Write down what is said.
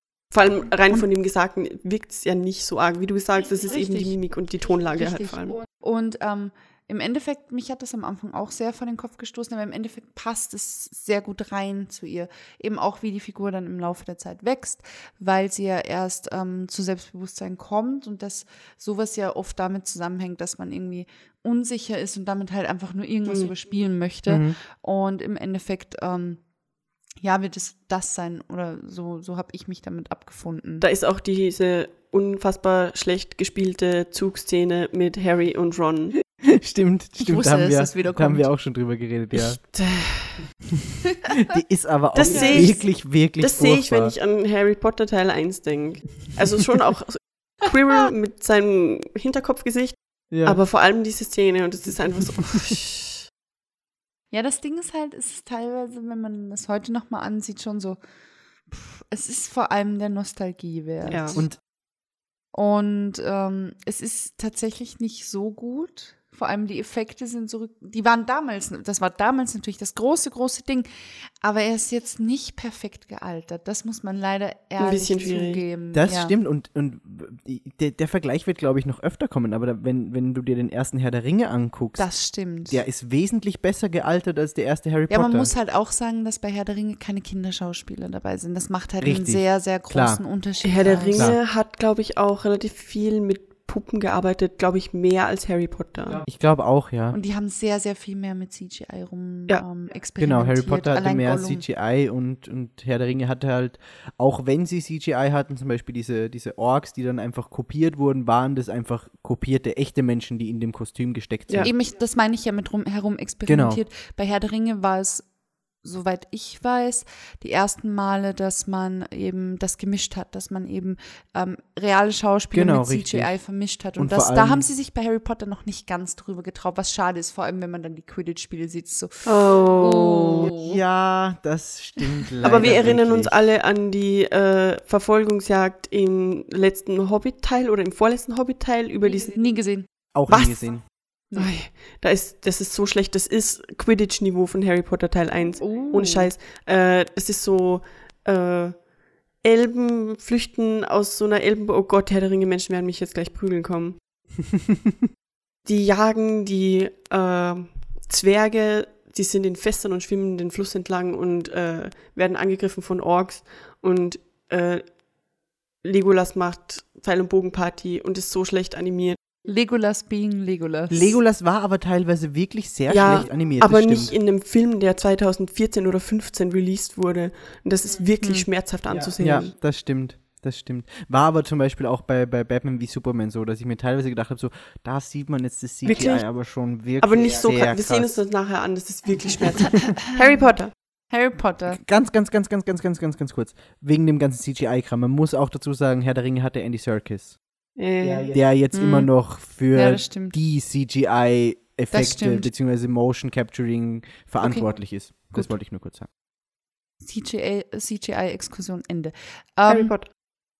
Vor allem rein Und- von dem Gesagten wirkt es ja nicht so arg. Wie du sagst, es ist eben die Richtig. Mimik und die Tonlage halt Richtig. vor allem. Und, und ähm, im Endeffekt, mich hat das am Anfang auch sehr vor den Kopf gestoßen, aber im Endeffekt passt es sehr gut rein zu ihr. Eben auch, wie die Figur dann im Laufe der Zeit wächst, weil sie ja erst ähm, zu Selbstbewusstsein kommt und dass sowas ja oft damit zusammenhängt, dass man irgendwie unsicher ist und damit halt einfach nur irgendwas Mhm. überspielen möchte. Mhm. Und im Endeffekt, ähm, ja, wird es das sein oder so, so habe ich mich damit abgefunden. Da ist auch diese unfassbar schlecht gespielte Zugszene mit Harry und Ron. Stimmt, Ich stimmt. wusste da haben, es, wir, dass es wieder da haben wir auch schon drüber geredet, ja. Die ist aber auch Das sehe ich- wirklich, wirklich das sehe ich, wenn ich an Harry Potter Teil 1 denke. Also schon auch Quirrell mit seinem Hinterkopfgesicht, ja. aber vor allem diese Szene und es ist einfach so. Ja, das Ding ist halt, es ist teilweise, wenn man das heute nochmal ansieht, schon so, pff, es ist vor allem der Nostalgie wert. Ja. Und Und ähm, es ist tatsächlich nicht so gut. Vor allem die Effekte sind so, die waren damals, das war damals natürlich das große, große Ding. Aber er ist jetzt nicht perfekt gealtert. Das muss man leider ehrlich zugeben. Das ja. stimmt und, und der, der Vergleich wird, glaube ich, noch öfter kommen, aber da, wenn, wenn du dir den ersten Herr der Ringe anguckst, Das stimmt. der ist wesentlich besser gealtert als der erste Harry Ja, Potter. man muss halt auch sagen, dass bei Herr der Ringe keine Kinderschauspieler dabei sind. Das macht halt einen Richtig. sehr, sehr Klar. großen Unterschied. Herr der aus. Ringe Klar. hat, glaube ich, auch relativ viel mit Puppen gearbeitet, glaube ich, mehr als Harry Potter. ich glaube auch, ja. Und die haben sehr, sehr viel mehr mit CGI rum Ja. ähm, Genau, experimentiert. Harry Potter hatte Allein mehr Gollum. CGI und, und Herr der Ringe hatte halt, auch wenn sie CGI hatten, zum Beispiel diese, diese Orks, die dann einfach kopiert wurden, waren das einfach kopierte echte Menschen, die in dem Kostüm gesteckt sind. Ja. Eben, ich, das meine ich ja mit rum, herum experimentiert. Bei Herr der Ringe war es, soweit ich weiß, die ersten Male, dass man eben das gemischt hat, dass man eben ähm, reale Schauspieler Genau, mit CGI richtig. vermischt hat. Und, Und das, da haben sie sich bei Harry Potter noch nicht ganz drüber getraut, was schade ist, vor allem wenn man dann die Quidditch-Spiele sieht. So, Oh. Ja, das stimmt leider. Aber wir erinnern uns wirklich. alle an die äh, Verfolgungsjagd im letzten Hobbit-Teil oder im vorletzten Hobbit-Teil über diesen. nie gesehen. Auch Was? nie gesehen. Ei, Da ist, das ist so schlecht. Das ist Quidditch-Niveau von Harry Potter Teil 1. Oh. Ohne Scheiß. Äh, es ist so, äh, Elben flüchten aus so einer Elben. Oh Gott, Herr der Ringe, Menschen werden mich jetzt gleich prügeln kommen. die jagen die äh, Zwerge, die sind in Festern und schwimmen den Fluss entlang und äh, werden angegriffen von Orks. Und äh, Legolas macht Pfeil- und Bogenparty und ist so schlecht animiert. Legolas being Legolas. Legolas war aber teilweise wirklich sehr Ja, schlecht animiert. aber nicht in einem Film, der 2014 oder 15 released wurde. Und das ist wirklich Hm. schmerzhaft anzusehen. Ja, das stimmt. Das stimmt. War aber zum Beispiel auch bei, bei Batman wie Superman so, dass ich mir teilweise gedacht habe, so, da sieht man jetzt das CGI Wirklich? aber schon wirklich Aber nicht so krass. Wir sehen uns krass. das nachher an, das ist wirklich schmerzhaft. Harry Potter. Harry Potter. Ganz, ganz, ganz, ganz, ganz, ganz, ganz, ganz kurz. Wegen dem ganzen CGI-Kram. Man muss auch dazu sagen, Herr der Ringe hatte Andy Serkis, Der jetzt Mhm. immer noch für Ja, die CGI-Effekte bzw. Motion Capturing verantwortlich ist. Das Gut. wollte ich nur kurz sagen. CGI CGI-Exkursion Ende. Harry Ähm, Potter.